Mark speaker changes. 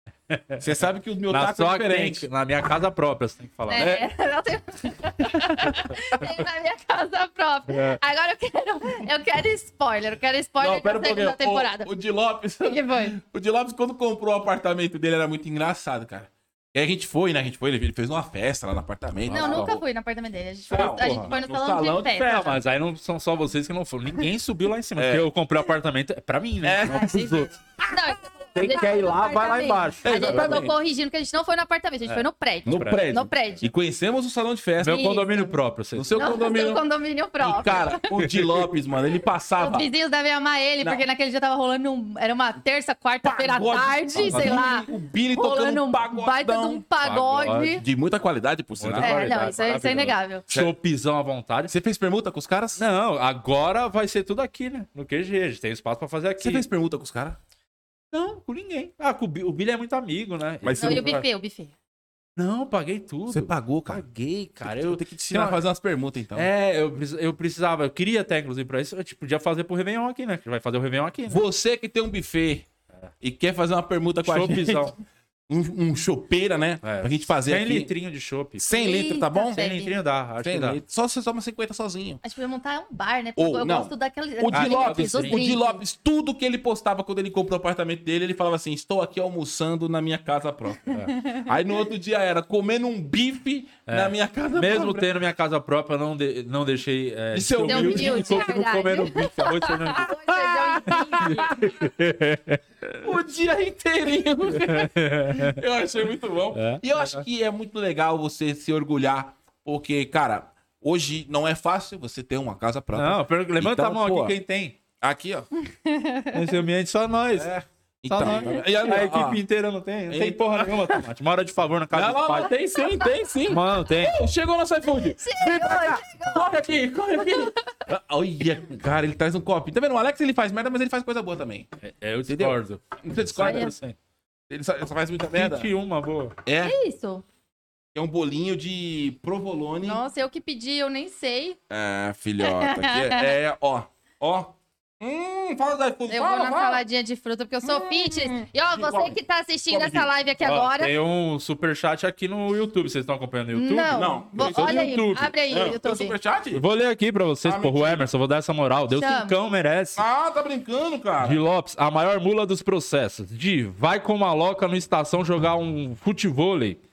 Speaker 1: Você sabe que o meu
Speaker 2: Na
Speaker 1: taco é
Speaker 2: sua
Speaker 1: diferente.
Speaker 2: quente, na minha casa própria, você tem que falar. né?
Speaker 3: É, ela tem... tem na minha casa própria. Agora eu quero, eu quero spoiler. Eu quero spoiler
Speaker 1: É. Não, pera um
Speaker 3: da segunda é temporada.
Speaker 1: pouquinho. O, o Di Lopes,
Speaker 3: O que foi?
Speaker 1: o Di Lopes, quando comprou o apartamento dele, era muito engraçado, cara. E aí a gente foi, né? A gente foi, ele fez uma festa lá no apartamento.
Speaker 3: Não,
Speaker 1: lá,
Speaker 3: nunca
Speaker 1: ó.
Speaker 3: fui no apartamento dele. A gente foi,
Speaker 1: Ah,
Speaker 3: a
Speaker 1: porra,
Speaker 3: gente foi no,
Speaker 1: no
Speaker 3: salão,
Speaker 1: salão
Speaker 3: de
Speaker 1: de
Speaker 2: É,
Speaker 3: festa.
Speaker 2: mas aí não são só vocês que não foram. Ninguém subiu lá em cima.
Speaker 1: É.
Speaker 2: Porque eu comprei o apartamento é pra mim, né?
Speaker 1: É.
Speaker 2: Não pros outros.
Speaker 3: Não, você falou, a
Speaker 2: Quem
Speaker 3: gente
Speaker 2: quer
Speaker 3: foi
Speaker 2: ir
Speaker 3: no
Speaker 2: lá, vai lá
Speaker 3: apartamento.
Speaker 2: embaixo.
Speaker 3: A gente
Speaker 1: Exatamente. É.
Speaker 3: eu tô corrigindo que a gente não foi no apartamento, a gente foi no prédio.
Speaker 1: No prédio.
Speaker 3: No prédio.
Speaker 1: E conhecemos o salão de festa.
Speaker 2: Meu
Speaker 3: Isso.
Speaker 2: condomínio próprio.
Speaker 1: No
Speaker 2: Vocês.
Speaker 1: seu
Speaker 3: Não,
Speaker 1: condomínio.
Speaker 3: no condomínio próprio.
Speaker 1: E, cara, o Di Lopes, mano, ele passava.
Speaker 3: Os vizinhos devem amar ele,
Speaker 1: Não.
Speaker 3: porque naquele dia tava rolando um. Era uma terça, quarta-feira à
Speaker 1: pagode,
Speaker 3: tarde, sei lá.
Speaker 1: O Billy tocando
Speaker 3: Rolando
Speaker 1: um
Speaker 3: um baita de
Speaker 1: pagodão.
Speaker 3: um pagode.
Speaker 2: Pagode.
Speaker 1: De muita qualidade, por sinal.
Speaker 2: Muita
Speaker 3: É, não,
Speaker 2: qualidade,
Speaker 3: isso é, isso é
Speaker 2: maravilhoso.
Speaker 3: inegável.
Speaker 2: Chopisão à vontade.
Speaker 1: Você fez permuta com os caras?
Speaker 2: Não, agora vai ser tudo aqui, né? No QG. A gente tem espaço pra fazer aqui.
Speaker 1: Você fez permuta com os caras?
Speaker 2: Não, com ninguém. Ah, com o Bi- o Billy é muito amigo, né?
Speaker 1: Mas
Speaker 3: Não,
Speaker 1: você
Speaker 3: e o buffet, o buffet.
Speaker 2: Não, paguei tudo.
Speaker 1: Você pagou, cara.
Speaker 2: Paguei, cara.
Speaker 1: Eu
Speaker 2: Eu
Speaker 1: tenho que te
Speaker 2: Tem
Speaker 1: ensinar
Speaker 2: uma-
Speaker 1: a fazer umas perguntas, então.
Speaker 2: É, eu, precis- eu precisava, eu queria até, inclusive, pra isso, a gente podia fazer pro Réveillon aqui, né? Que vai fazer o Réveillon aqui, né?
Speaker 1: Você que tem um buffet e quer fazer uma permuta com a gente.
Speaker 2: Chopezão.
Speaker 1: Um, um chopeira, né?
Speaker 2: É.
Speaker 1: Pra gente fazer
Speaker 2: 100
Speaker 1: aqui.
Speaker 2: litrinhos de chopp.
Speaker 1: 100 litros, tá bom?
Speaker 3: Eita,
Speaker 2: 100 litrinhos dá, acho
Speaker 1: 100
Speaker 2: que dá.
Speaker 1: litros. Só você toma 50 sozinho.
Speaker 3: Acho que eu montar um bar, né?
Speaker 1: Ou,
Speaker 3: eu
Speaker 1: não.
Speaker 3: gosto daquele.
Speaker 1: O
Speaker 3: daquele
Speaker 2: Ah,
Speaker 1: Di
Speaker 2: então
Speaker 1: Lopes,
Speaker 3: drinks,
Speaker 1: o
Speaker 3: os
Speaker 1: Di
Speaker 3: drinks.
Speaker 1: Lopes, tudo que ele postava quando ele comprou o apartamento dele, ele falava assim: estou aqui almoçando na minha casa própria. Aí no outro dia era comendo um bife na minha casa
Speaker 2: É. Mesmo
Speaker 1: própria.
Speaker 2: tendo minha casa própria, eu não, de- não deixei. É,
Speaker 1: De ser
Speaker 2: ser
Speaker 1: humilde.
Speaker 2: humilde e
Speaker 3: Humilde,
Speaker 2: continuo
Speaker 3: verdade.
Speaker 2: comendo bife, arroz, feijão e bife.
Speaker 1: O dia inteirinho. eu achei muito bom.
Speaker 2: É.
Speaker 1: E eu acho que é muito legal você se orgulhar, porque, cara, hoje não é fácil você ter uma casa própria.
Speaker 2: Não, per- levanta
Speaker 1: Então,
Speaker 2: a mão
Speaker 1: pô.
Speaker 2: aqui quem tem.
Speaker 1: Aqui, ó.
Speaker 2: Nesse ambiente só nós.
Speaker 1: Então,
Speaker 2: Só nós.
Speaker 1: e olha,
Speaker 2: a
Speaker 1: ó.
Speaker 2: equipe inteira não tem. Não
Speaker 1: Ele-
Speaker 2: tem porra nenhuma, Tomate. Mora de favor na casa
Speaker 1: Não,
Speaker 2: do
Speaker 1: não,
Speaker 2: pai.
Speaker 1: não, tem sim, tem sim.
Speaker 2: Mano, tem.
Speaker 1: Chegou o nosso iFood. Vem pra cá. Corre aqui, corre aqui. Ah, Olha, cara, ele traz um copo. Tá vendo? O Alex ele faz merda, mas ele faz coisa boa também.
Speaker 2: É, eu
Speaker 1: Entendeu?
Speaker 2: discordo.
Speaker 1: Você discorda?
Speaker 3: Olha.
Speaker 1: Ele só, só faz muita merda.
Speaker 2: 21, boa.
Speaker 1: É,
Speaker 3: Que isso?
Speaker 1: é um bolinho de provolone.
Speaker 3: Nossa, eu que pedi, eu nem sei.
Speaker 1: Ah, filhota. aqui é, é, ó. Ó. Hum, fala do iFood.
Speaker 3: Eu
Speaker 1: fala,
Speaker 3: vou
Speaker 1: fala.
Speaker 3: na
Speaker 1: Hum.
Speaker 3: saladinha de fruta, porque eu sou fitness. E ó, você
Speaker 1: come.
Speaker 3: que tá assistindo
Speaker 1: Come,
Speaker 3: essa
Speaker 1: Gui.
Speaker 3: live aqui
Speaker 2: Ó,
Speaker 3: agora.
Speaker 2: Tem um superchat aqui no YouTube. Vocês estão acompanhando no YouTube?
Speaker 3: Não,
Speaker 1: Não,
Speaker 3: Vou-
Speaker 1: eu sou do
Speaker 3: olha aí,
Speaker 2: YouTube.
Speaker 3: abre aí,
Speaker 1: É, Tem um
Speaker 3: YouTube.
Speaker 1: superchat?
Speaker 2: Eu vou ler aqui pra vocês,
Speaker 1: Ah,
Speaker 2: porra. O
Speaker 1: mentira.
Speaker 2: Emerson, vou dar essa moral. Deu
Speaker 3: Chama.
Speaker 2: cincão, merece.
Speaker 1: Ah, tá brincando, cara.
Speaker 2: De Lopes, a maior mula dos processos. De vai com maloca no estação jogar um futevôlei